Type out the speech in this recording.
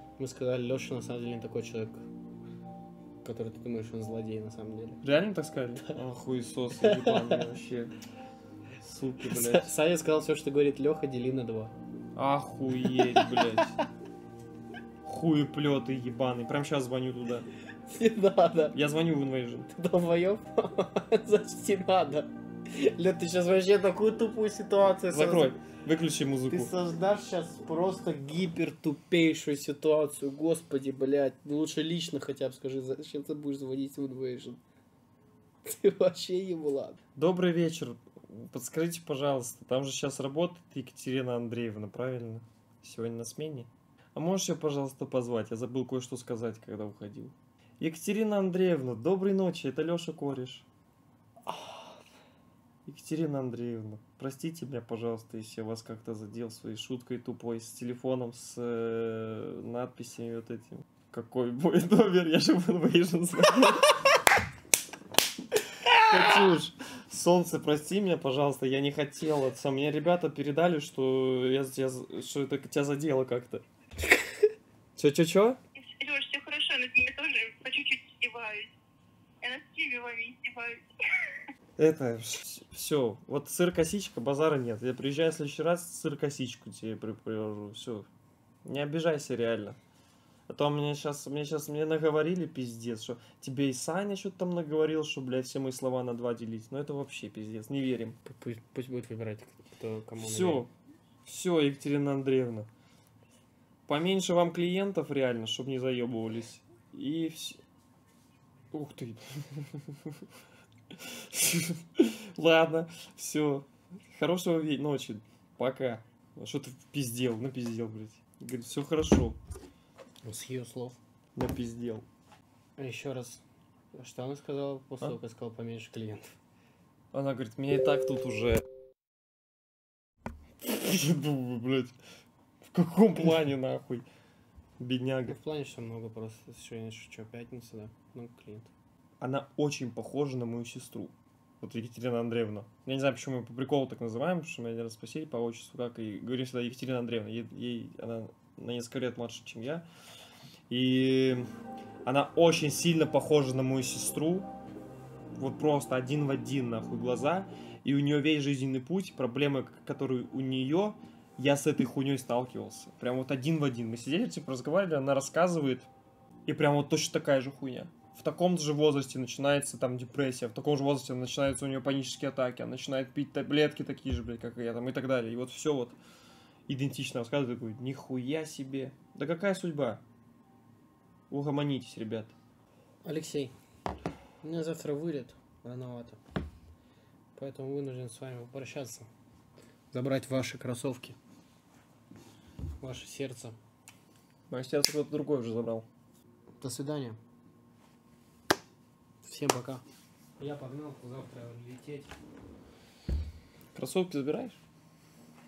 Мы сказали, Леша на самом деле не такой человек, который ты думаешь, он злодей на самом деле. Реально так сказали? А, хуесос, ебаный вообще. Суки, блядь. Саня сказал все, что говорит Леха, дели на два. Охуеть, блядь. Хуеплеты ебаный. Прям сейчас звоню туда. Не надо. Я звоню в Invasion. Ты долбоёб? Зачем тебе надо? Лед, ты сейчас вообще такую тупую ситуацию Закрой. Выключи Ты музыку. создашь сейчас просто гипер тупейшую ситуацию. Господи, блядь. Ну, Лучше лично хотя бы скажи, зачем ты будешь звонить в Invasion? Ты вообще еблан. Добрый вечер. Подскажите, пожалуйста, там же сейчас работает Екатерина Андреевна, правильно? Сегодня на смене. А можешь ее, пожалуйста, позвать? Я забыл кое-что сказать, когда уходил. Екатерина Андреевна, доброй ночи, это Леша Кореш. Екатерина Андреевна, простите меня, пожалуйста, если я вас как-то задел своей шуткой тупой с телефоном, с э, надписями вот этим. Какой мой номер? Я же в Invasion. Катюш, солнце, прости меня, пожалуйста, я не хотел отца. Мне ребята передали, что, я, з- что это тебя задело как-то. Чё-чё-чё? Леш, все хорошо, над ними тоже по чуть-чуть издеваюсь. Это, все, вот сыр-косичка, базара нет. Я приезжаю в следующий раз, сыр-косичку тебе при- привожу, все. Не обижайся реально. А то мне сейчас, мне сейчас, мне наговорили пиздец, что тебе и Саня что-то там наговорил, что, блядь, все мои слова на два делить. Но это вообще пиздец, не верим. Пусть, пусть будет выбирать, кто кому Все, все, Екатерина Андреевна. Поменьше вам клиентов реально, чтобы не заебывались. И все. Ух ты. Ладно, все. Хорошего ночи. Пока. Что ты пиздел, напиздел, блядь. Говорит, все хорошо. Ну, С ее слов. Напиздел. А еще раз. Что она сказала после А? того, как сказала поменьше клиентов? Она говорит, меня и так тут уже... Блядь, в каком плане нахуй? Ну, Бедняга. в плане, что много просто. Сегодня что, пятница, да? Много клиентов. она очень похожа на мою сестру. Вот Екатерина Андреевна. Я не знаю, почему мы по приколу так называем, потому что меня один раз спросили по отчеству, как, и говорим всегда Екатерина Андреевна. Ей, ей- она на несколько лет младше, чем я. И она очень сильно похожа на мою сестру. Вот просто один в один, нахуй, глаза. И у нее весь жизненный путь, проблемы, которые у нее, я с этой хуйней сталкивался. Прям вот один в один. Мы сидели, типа, разговаривали, она рассказывает, и прям вот точно такая же хуйня. В таком же возрасте начинается там депрессия, в таком же возрасте начинаются у нее панические атаки, она начинает пить таблетки такие же, блядь, как и я, там, и так далее. И вот все вот идентично рассказывает, такой, нихуя себе. Да какая судьба? Угомонитесь, ребят. Алексей, меня завтра вылет рановато. Поэтому вынужден с вами попрощаться. Забрать ваши кроссовки. Ваше сердце. Мое сердце кто-то другой уже забрал. До свидания. Всем пока. Я погнал завтра лететь. Кроссовки забираешь?